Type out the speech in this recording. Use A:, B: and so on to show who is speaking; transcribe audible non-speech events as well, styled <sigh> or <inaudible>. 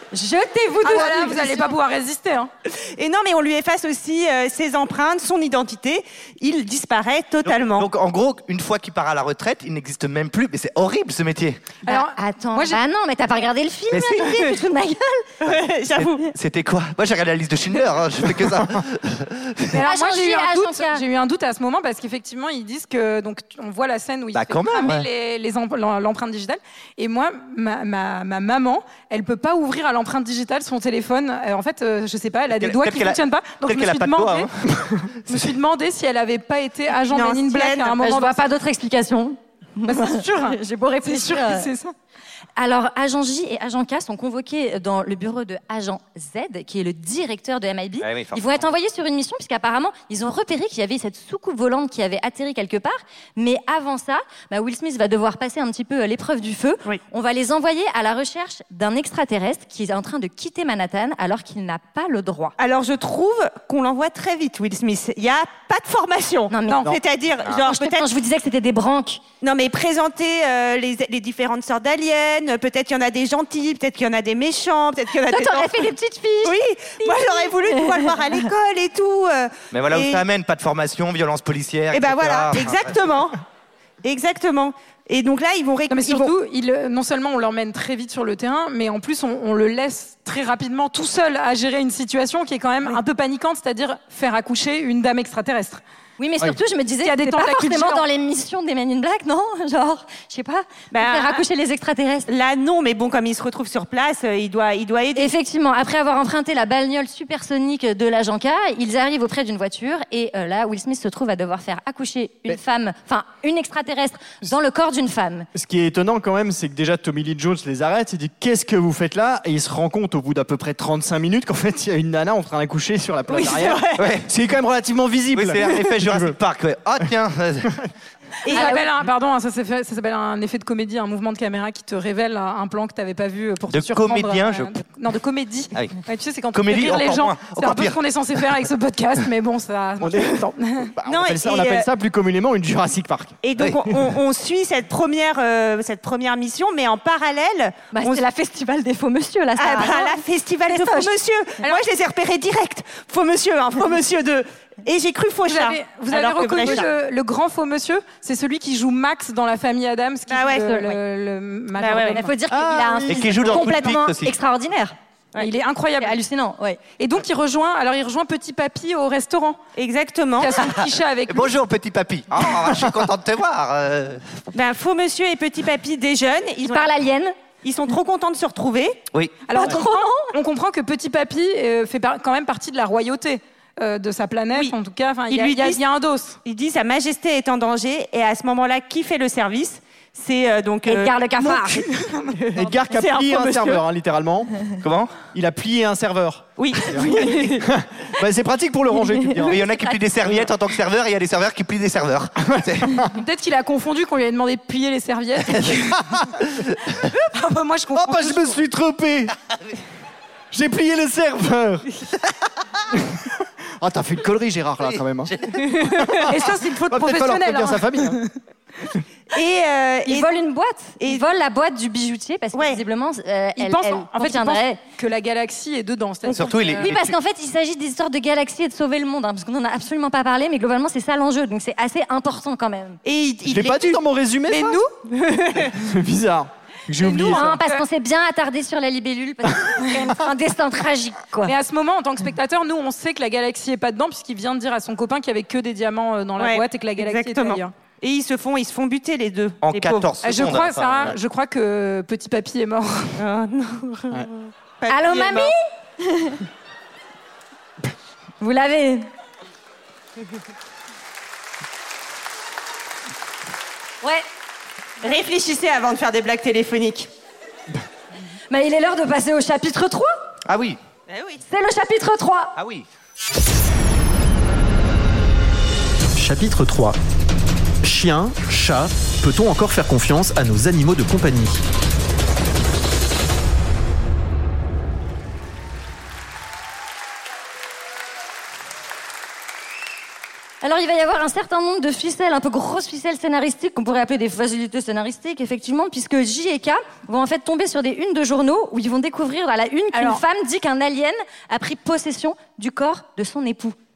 A: Jetez-vous
B: Ah dessus. voilà, vous allez pas pouvoir résister.
C: hein. Et non, mais on lui efface aussi euh, ses empreintes, son identité. Il disparaît totalement.
D: Donc, en gros, une fois qu'il part à la retraite, il n'existe même plus. Mais c'est horrible ce métier.
A: Alors, attends, bah non, mais t'as pas regardé le film,
D: Mais
A: là,
D: si.
A: Didier, tu te fous de ma gueule
D: J'avoue. C'était quoi Moi, j'ai regardé la liste de Schindler. hein, je fais que ça. <laughs>
B: Mais alors,
A: Ah,
B: moi, j'ai eu,
A: Jean-Pierre,
B: un
A: ah,
B: doute, j'ai eu un doute à ce moment parce qu'effectivement, ils disent que. Donc, tu- on voit la scène où il
D: Bah,
B: fait
D: quand même,
B: cramer
D: ouais.
B: les- les em- l'em- l'empreinte digitale. Et moi, ma, ma- ma maman, elle peut pas ouvrir à l'empreinte digitale son téléphone. Euh, en fait, euh, je sais pas, elle a des
D: Peut-être
B: doigts
D: qu'elle-
B: qui fonctionnent pas. Donc, je
D: peut-être
B: me
D: qu'elle a
B: suis
D: pas de doigts, hein.
B: demandé. Je me suis demandé si elle avait pas été agent
A: Non,
B: Men in
A: si
B: Black
A: elle-
B: à un
A: Bah, je
B: moment.
C: Bah,
B: Bah,
A: vois pas d'autre explication.
B: c'est
C: <laughs>
B: sûr.
A: J'ai beau réfléchir.
B: C'est sûr que c'est ça.
C: euh,
A: Alors, agent J et agent K sont convoqués dans le bureau de agent Z, qui est le directeur de MIB.
D: Ah oui, forcément.
A: ils vont être envoyés sur une mission, puisqu'apparemment, ils ont repéré qu'il y avait cette soucoupe volante qui avait atterri quelque part. Mais avant ça, bah, Will Smith va devoir passer un petit peu euh, l'épreuve du feu. On va les envoyer à la recherche d'un extraterrestre qui est en train de quitter Manhattan alors qu'il n'a pas le droit.
C: Alors, je trouve qu'on l'envoie très vite, Will Smith. Il n'y a pas de formation.
A: mais-
C: Non.
A: Non.
C: C'est-à-dire,
A: Ah.
C: genre,
A: Quand je te-
C: peut-être.
A: quand je vous disais que c'était des branques.
C: Non, mais présenter euh, les, les différentes sortes d'aliens. euh, Peut-être qu'il y en a des gentils, peut-être qu'il y en a des méchants, peut-être qu'il y en a
A: Toi,
C: des.
A: t'aurais
C: enfants.
A: fait des petites filles.
C: Oui, moi, j'aurais voulu tu vois, le voir à l'école et tout. euh,
D: Mais voilà
C: et-
D: où ça amène. Pas de formation, violence policière.
C: Et ben
D: etc.
C: voilà,
D: Enfin, <laughs>
C: exactement. Exactement. Et donc là, ils vont
B: Non, mais
C: récupérer.
B: surtout, il, euh, non seulement on l'emmène très vite sur le terrain, mais en plus on, on le laisse très rapidement tout seul à gérer une situation qui est quand même un peu paniquante, c'est-à-dire faire accoucher une dame extraterrestre.
A: Oui, mais surtout, je me disais,
B: Il y a
A: que
B: des
A: c'était pas
B: tentacules
A: forcément
B: géants.
A: dans les missions des Men in Black, non <laughs> Genre, je sais pas, faire accoucher les extraterrestres.
C: Là, non, mais bon, comme il se retrouve sur place, euh, il doit, il doit aider.
A: Effectivement, après avoir emprunté la bagnole supersonique de la Janka, ils arrivent auprès d'une voiture et euh, là, Will Smith se trouve à devoir faire accoucher une femme, enfin une extraterrestre, dans le corps d'une femme.
E: Ce qui est étonnant quand même, c'est que déjà Tommy Lee Jones les arrête, il dit qu'est-ce que vous faites là Et il se rend compte au bout d'à peu près 35 minutes qu'en fait il y a une nana en train d'accoucher sur la plage
D: Oui, c'est
E: arrière.
D: vrai.
E: Ouais. C'est quand même relativement visible.
D: Oui, c'est un
E: <laughs>
D: effet Jurassic Park. ouais. Ah tiens.
B: ça
C: Ah,
B: s'appelle un, pardon, hein, ça s'est fait- ça s'appelle un effet de comédie, un mouvement de caméra qui te révèle un un plan que tu n'avais pas vu euh, pour
D: De
B: te surprendre.
D: comédien, je-
B: de- non, de comédie.
D: Ah oui.
B: Ouais, tu sais, c'est quand
D: Comédie,
B: on fait rire les
D: encore
B: gens.
D: moins,
B: C'est un
D: encore
B: peu ce
D: pire.
B: qu'on est censé faire avec ce podcast, mais bon, ça.
E: On, est- <laughs> Bah, on appelle, ça, on appelle ça plus communément une Jurassic Park.
C: Et donc, on, on- on suit cette première, euh, cette première mission, mais en parallèle. on...
A: Bah, c'est la Festival des Faux Monsieur, là, ça
C: Ah,
A: va,
C: bah,
A: non
C: la Festival de
A: C'est ça,
C: Faux
A: je-
C: Monsieur Moi, je les ai repérés direct Faux Monsieur, hein, Faux Monsieur 2 Et j'ai cru faux
B: Vous
C: chat.
B: avez, vous avez
C: alors que
B: reconnu
C: vrai chat.
B: le, le grand faux monsieur C'est celui qui joue Max dans La Famille Adams, qui
C: Ah ouais,
B: joue le,
C: oui.
B: le- le major
A: Bah ouais,
B: Domo.
A: Il faut dire qu'il a un
B: oui.
A: physique
D: Et qui joue dans Twin
A: complètement
D: Peaks aussi.
A: extraordinaire.
B: Il est incroyable.
A: C'est hallucinant, ouais.
B: Et donc il rejoint, alors il rejoint Petit Papy au restaurant.
C: Exactement.
B: Qui a son petit
D: <laughs>
B: chat avec lui.
D: Bonjour petit papy. Ah, je suis content de te voir. euh.
C: Ben, Faux Monsieur et Petit Papy, des jeunes. Ils,
A: parlent alien.
C: Ils sont trop contents de se retrouver.
D: Oui.
B: Alors on comprend, on comprend que Petit Papy euh, fait par- quand même partie de la royauté euh, de sa planète, en tout cas. Enfin, il y, a- il y a- il y a un dos.
C: Il dit Sa Majesté est en danger, et à ce moment-là, qui fait le service C'est euh, donc.
A: Edgar le cafard.
C: mon cul.
E: Edgar qui a
C: C'est un
E: plié
C: faux
E: un,
C: monsieur.
E: serveur, hein, littéralement. Comment Il a plié un serveur. <laughs>
C: Oui.
E: Bah, c'est pratique pour le ranger. tu
D: Mais il y en a qui plient des serviettes en tant que serveur et il y a des serveurs qui plient des serveurs. C'est-
B: Peut-être qu'il a confondu qu'on lui avait demandé de plier
C: <laughs>
B: les serviettes. Ah bah, moi je comprends.
E: <laughs> Oh, bah, je me suis trompé <laughs> J'ai plié le <laughs> serveur Ah, t'as fait une connerie, Gérard, là, quand même. hein.
B: Et ça, c'est une faute
E: Va peut-être falloir
B: professionnelle.
E: prévenir
B: hein.
E: sa famille. hein.
C: Et, euh,
A: Ils
C: et-
A: volent une boîte. Ils volent la boîte du bijoutier parce que visiblement, euh,
B: Il
A: elle,
B: pense,
A: elle
B: en fait, il pense
A: contiendrait-
B: que la galaxie est dedans. c'est-à-dire
D: Surtout, il est-
B: que-
A: Oui, parce qu'en fait, il s'agit des histoires de galaxies et de sauver le monde, hein, parce qu'on n'en a absolument pas parlé, mais globalement, c'est ça l'enjeu, donc c'est assez important quand même.
C: Et il,
E: Je l'ai pas dit dans mon résumé,
B: Mais
E: ça
B: nous
E: C'est bizarre. J'ai oublié
A: Nous,
E: ça.
A: hein, parce qu'on s'est bien attardé sur la libellule, parce que c'est quand même un destin tragique, quoi.
B: Mais à ce moment, en tant que spectateur, nous, on sait que la galaxie est pas dedans, puisqu'il vient de dire à son copain qu'il y avait que des diamants euh, dans la
C: Ouais,
B: boîte et que la galaxie
C: exactement.
B: était ailleurs.
C: Et ils se font, ils se font buter les deux.
D: En
C: les
D: 14
C: pauvres.
B: Ah, je
D: secondes,
B: crois,
D: enfin,
B: Sarah,
D: ouais.
B: je crois que Petit Papy est mort.
C: Ah, non. Papy
A: Allô,
C: est
A: mamie
C: mort.
A: Vous l'avez Ouais.
C: Réfléchissez avant de faire des blagues téléphoniques.
A: Mais Bah, il est l'heure de passer au chapitre 3.
D: Ah oui.
A: C'est le chapitre 3.
D: Ah oui.
F: Chapitre 3 Chien, chat, peut-on encore faire confiance à nos animaux de compagnie
A: Alors, il va y avoir un certain nombre de ficelles, un peu grosses ficelles scénaristiques, qu'on pourrait appeler des facilités scénaristiques, effectivement, puisque J et K vont en fait tomber sur des unes de journaux où ils vont découvrir à la une qu'une
B: Alors-
A: femme dit qu'un alien a pris possession du corps de son époux.